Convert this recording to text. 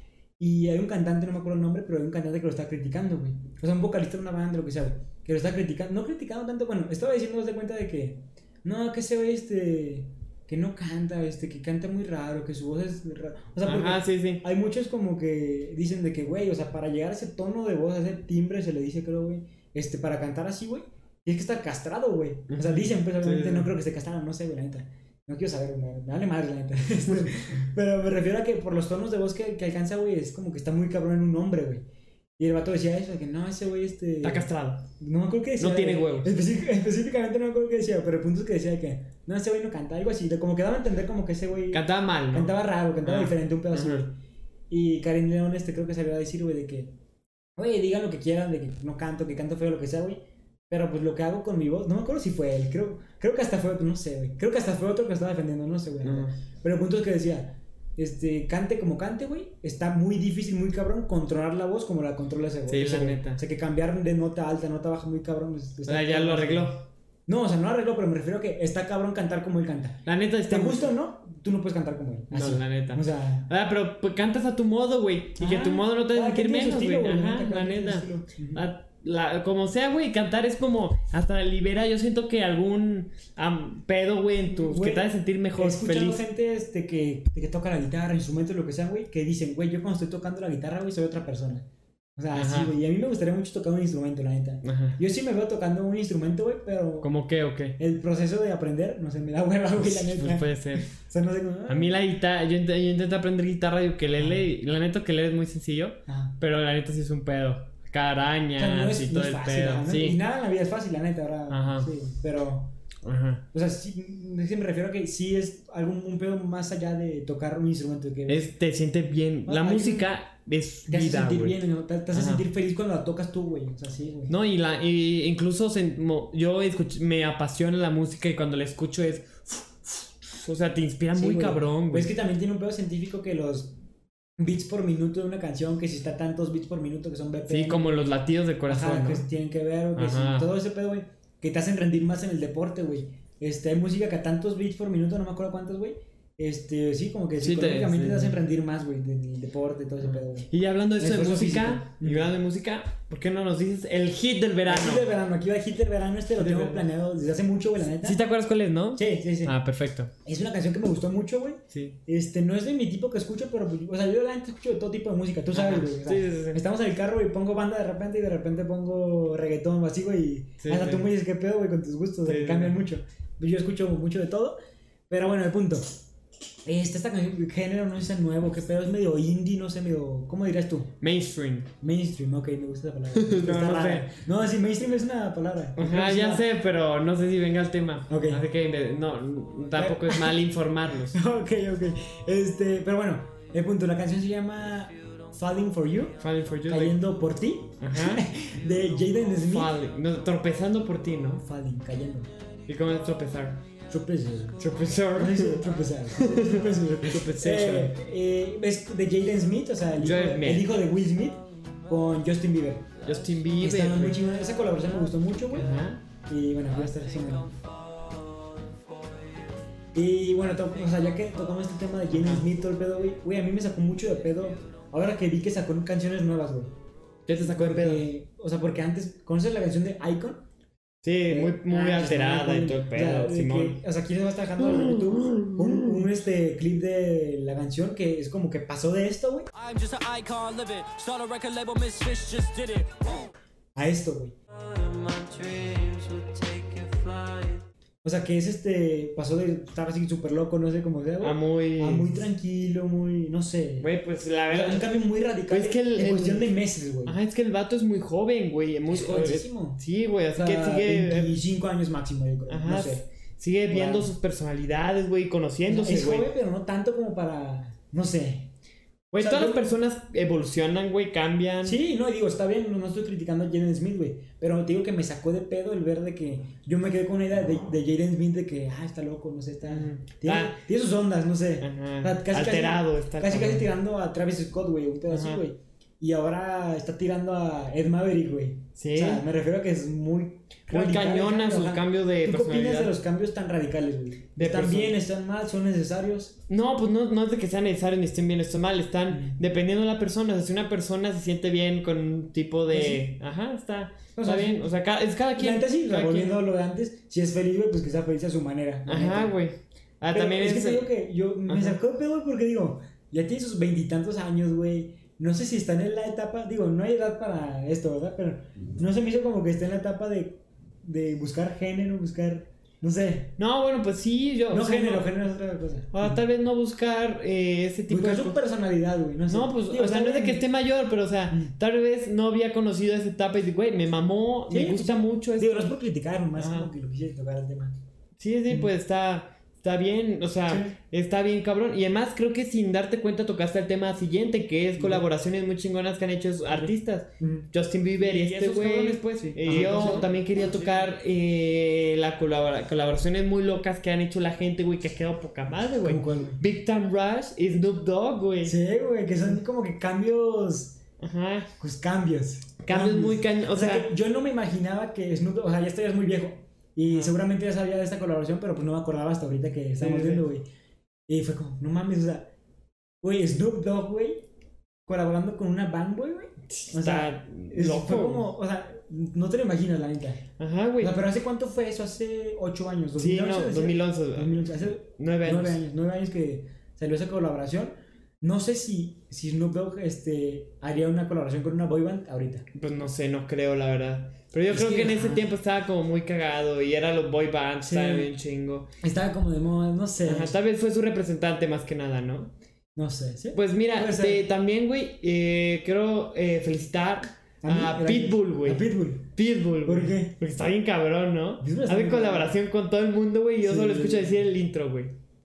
Y hay un cantante, no me acuerdo el nombre, pero hay un cantante que lo está criticando, güey. O sea, un vocalista de una banda, lo que sea, güey, que lo está criticando. No criticando tanto, bueno, estaba diciendo, haz de cuenta de que, no, que ese güey, este, que no canta, este, que canta muy raro, que su voz es rara. O sea, porque Ajá, sí, sí. hay muchos como que dicen de que, güey, o sea, para llegar a ese tono de voz, a ese timbre, se le dice, creo, güey, este, para cantar así, güey, tienes que estar castrado, güey. O sea, dicen, pues, Sí, obviamente, sí. no creo que esté castrado, no sé, güey, la neta. No quiero saber, me, me vale madre, la neta. Este, Pero me refiero a que por los tonos de voz que, que alcanza, güey, es como que está muy cabrón en un hombre, güey. Y el vato decía eso, de que no, ese güey, este... Está castrado. No me acuerdo qué decía. No tiene güey. huevos. Específic- específicamente no me acuerdo qué decía, pero el punto es que decía que, no, ese güey no canta, algo así. Como que daba a entender como que ese güey... Cantaba mal, ¿no? Cantaba raro, cantaba Ah. diferente, un pedo así. Ajá. güey. Y Karim León, este, creo que salió a decir, güey, de que, oye, digan lo que quieran, de que no canto, que canto feo, lo que sea, güey. Pero pues lo que hago con mi voz, no me acuerdo si fue él, creo, creo que hasta fue otro, no sé, güey. Creo que hasta fue otro que estaba defendiendo, no sé, güey. No. Pero el punto es que decía, este, cante como cante, güey. Está muy difícil, muy cabrón, controlar la voz como la controla ese güey. Sí, ese la güey. neta. O sea, que cambiar de nota alta a nota baja muy cabrón. es- O está sea, ya cabrón. lo arregló. No, o sea, no lo arregló, pero me refiero a que está cabrón cantar como él canta. La neta, ¿Te está gusta o no? Ah, Tú no puedes cantar como él. No, la neta. O sea, Ah, pero pues, cantas a tu modo, güey. Y que Ajá. tu modo no te Ah, Cada hace sentir quien tiene su menos, estilo, güey. Ajá, cada quien la tiene neta. Ah, su estilo. La- la- como sea, güey, cantar es como hasta libera. Yo siento que algún am, pedo, güey, en tu que Güey, te hace sentir He mejor, escuchado feliz. gente este, que, que toca la guitarra, instrumentos, lo que sea, güey, que dicen, güey, yo cuando estoy tocando la guitarra, güey, soy otra persona. O sea, Ajá. así, güey. Y a mí me gustaría mucho tocar un instrumento, la neta. Ajá. Yo sí me veo tocando un instrumento, güey, pero ¿Cómo qué o qué? el proceso de aprender, no sé, me da hueva, güey, la neta. Pues puede ser. o sea, no sé cómo. A mí la guitarra, yo, int- yo intenté aprender guitarra y ukelele. Y la neta, ukelele es muy sencillo. Ajá. Pero la neta sí es un pedo. O sea, no Carañas es, no y todo es el fácil, pedo. ajá, ¿no? Y Sí. nada en la vida es fácil, la neta, ahora. Ajá. Sí, pero, Ajá. o sea, sí, sí me refiero a que sí es algún un pedo más allá de tocar un instrumento. Que, Es- te sientes bien. La Ah, hay un- música es te hace vida, sentir güey. bien, ¿no? te, te hace Ajá. sentir feliz cuando la tocas tú, güey. O sea, sí, güey. No, y, la, y incluso se- mo- yo escuch- me apasiona la música y cuando la escucho es... O sea, te inspira Sí, muy güey. Pues cabrón, güey. Es que también tiene un pedo científico que los beats por minuto de una canción, que si está tantos beats por minuto que son BPM. Sí, como los latidos de ajá, corazón, que ¿no? tienen que ver, o que si- Ajá. todo ese pedo, güey, que te hacen rendir más en el deporte, güey. Este, hay música que a tantos beats por minuto, no me acuerdo cuántos, güey. Este, sí, como que Sí, te- psicológicamente sí. te hacen rendir más, güey, en el deporte, todo ese pedo, güey. Y ya hablando de eso de Esfuerzo música, físico. y hablando de música, ¿por qué no nos dices el hit del verano? Hit del verano, aquí va el hit del verano, este lo Hit del tengo verano. planeado desde hace mucho, güey, la neta. ¿Sí te acuerdas cuál es, no? Sí, sí, sí. Ah, perfecto. Es una canción que me gustó mucho, güey. Sí. Este, no es de mi tipo que escucho, pero, pues, o sea, yo la neta escucho de todo tipo de música, tú sabes, Ajá. güey. o sea, Sí, sí, sí. Estamos en el carro y pongo banda de repente y de repente pongo reggaetón o así, güey. y Sí, hasta sí. tú me dices qué pedo, güey, con tus gustos, Sí, que sí, cambian sí. mucho. Pues Yo escucho mucho de todo, pero bueno, el punto. Este, esta canción, género no es tan nuevo, qué pedo, es medio indie, no sé, medio, ¿cómo dirías tú? Mainstream. Mainstream, ok, me gusta esa palabra. Está No, no rara. No, sí, mainstream es una palabra. Ajá, Es Ah, ya una- sé, pero no sé si venga el tema. Ok. Así que me- no, tampoco es mal informarlos. Ok, ok. Este, pero bueno, el punto, la canción se llama Falling for You, Falling for you. de- cayendo por ti, Ajá. de Jaden Smith. Falling. No, tropezando por ti, ¿no? Falling, cayendo. ¿Y cómo es tropezar? Tropezar. Tropezar. Tropezar. Eh, eh, es de Jaden Smith, o sea, el hijo, Jaden Smith. el hijo de Will Smith con Justin Bieber. Justin Bieber. Está muy güey. chingona. Esa colaboración me gustó mucho, güey. Ajá. Y bueno, voy a estar haciendo. Y bueno, to- o sea, ya que tocamos este tema de Jaden Smith, todo el pedo, güey. Güey, a mí me sacó mucho de pedo. Ahora que vi que sacó canciones nuevas, güey. Ya te sacó de pedo. Porque- O sea, porque antes, ¿conoces la canción de Icon? Sí, Eh, muy, muy ah, alterada Simón, y todo el o sea, pedo, de Simón. que- o sea, aquí les va dejando en YouTube un, un, este, clip de la canción que es como que pasó de esto, güey, I'm just an icon living. Start a record label, Misfits just did it. a esto, güey. My dreams will take a flight. O sea, que es este, pasó de estar así súper loco, no sé cómo sea, güey, Ah, muy. a muy tranquilo, muy, no sé. Güey, pues la O sea, un verdad. cambio muy radical Es que el- en el- cuestión de meses, güey. Ah, es que el vato es muy joven, güey. Muy Es joven. jovencísimo. Sí, güey, O así sea, que sigue. eh, 25 años máximo, yo creo, Ajá. no sé. Sigue viendo Claro. sus personalidades, güey, conociéndose, Es güey. joven, pero no tanto como para, no sé. Güey, O sea, todas yo- las personas evolucionan, güey, cambian. Sí, no, y digo, está bien, no, no estoy criticando a Jaden Smith, güey. Pero te digo que me sacó de pedo el ver de que yo me quedé con una idea de, de Jaden Smith de que, ah, está loco, no sé, está. Ujú. Tiene, Ah. tiene sus ondas, no sé. Ajá. O sea, Alterado casi, está el Casi, casi cabrón. tirando a Travis Scott, güey, un pedo así, Ajá. güey. Y ahora está tirando a Ed Maverick, güey. Sí. O sea, me refiero a que es muy. Muy radical el cañona cambio, su ajá. cambio de ¿Tú qué opinas de personalidad? los cambios tan radicales, güey? De ¿Están persona- bien, están mal, son necesarios? No, pues no, no es de que sea necesario ni estén bien o estén mal, están dependiendo de la persona. O sea, si una persona se siente bien con un tipo de. Ajá, está. Pues O está sea, bien. O sea, ca- es cada La quien. neta sí, o sea, cada quien. volviendo a lo de antes, si es feliz, güey, pues que sea feliz a su manera. la neta. Ajá, güey. Ah, Pero también es es. que te digo que yo me Ajá. sacó de pedo güey, porque digo, ya tiene sus veintitantos años, güey. No sé si están en la etapa, digo, no hay edad para esto, ¿verdad? Pero no se me hizo como que esté en la etapa de, de buscar género, buscar, no sé. No, bueno, pues sí, yo. No o sea, género, género es otra cosa. O sea, tal vez no buscar eh, ese tipo buscar de. su cosas. personalidad, güey. No, sé. No, pues, Digo, o sea, está no es de que bien. esté mayor, pero, o sea, Mm. tal vez no había conocido esa etapa y digo, güey, me mamó, Sí, pues, me gusta mucho este esto. Digo, no es por criticar, nomás Ajá. como que lo quise tocar el tema. Sí, sí, pues está, está bien, o sea, Mm. Sí. está bien cabrón. Y además creo que sin darte cuenta tocaste el tema siguiente, que es colaboraciones muy chingonas que han hecho artistas. Ujú. Justin Bieber y, Y este esos güey. cabrones, pues, sí. Eh, Ajá, yo entonces, también quería tocar eh, las colaboraciones muy locas que han hecho la gente, güey, que ha quedado poca madre, güey. ¿Cómo cuál, güey? Big Time Rush y Snoop Dogg, güey. Sí, güey, que son como que cambios, Ajá. pues cambios. Cambios muy cañones. O sea, que yo no me imaginaba que Snoop Dogg, o sea, ya estoy es muy viejo. Y seguramente ya sabía de esta colaboración, pero pues no me acordaba hasta ahorita que estamos sí, sí. viendo, güey. Y fue como, no mames, o sea, güey, Snoop Dogg, güey, colaborando con una band, güey, güey. está O sea, es- loco. fue como, o sea, no te lo imaginas, la neta. Ajá, O güey. sea, pero ¿hace cuánto fue eso? Hace 8 años, Sí, 2011. no, decía? 2011. güey. 2011, hace Nueve años. nueve años, nueve años que salió esa colaboración. No sé si, si Snoop Dogg este, haría una colaboración con una boyband ahorita. Pues no sé, no creo, la verdad. Pero yo Es creo que, que en ese ajá. tiempo estaba como muy cagado y era los boy bands, Sí. estaba bien chingo. Estaba como de moda, no sé. Ajá, tal vez fue su representante más que nada, ¿no? No sé, ¿sí? Pues mira, Puede ser. este, también, güey, eh, quiero eh, felicitar mí, a, gracias. Ah, Pitbull, güey. A Pitbull. Pitbull, ¿Por güey. qué? Porque está bien cabrón, ¿no? Pitbull está Hace bien colaboración con todo el mundo, güey, y yo Sí. solo escucho decir el intro, güey.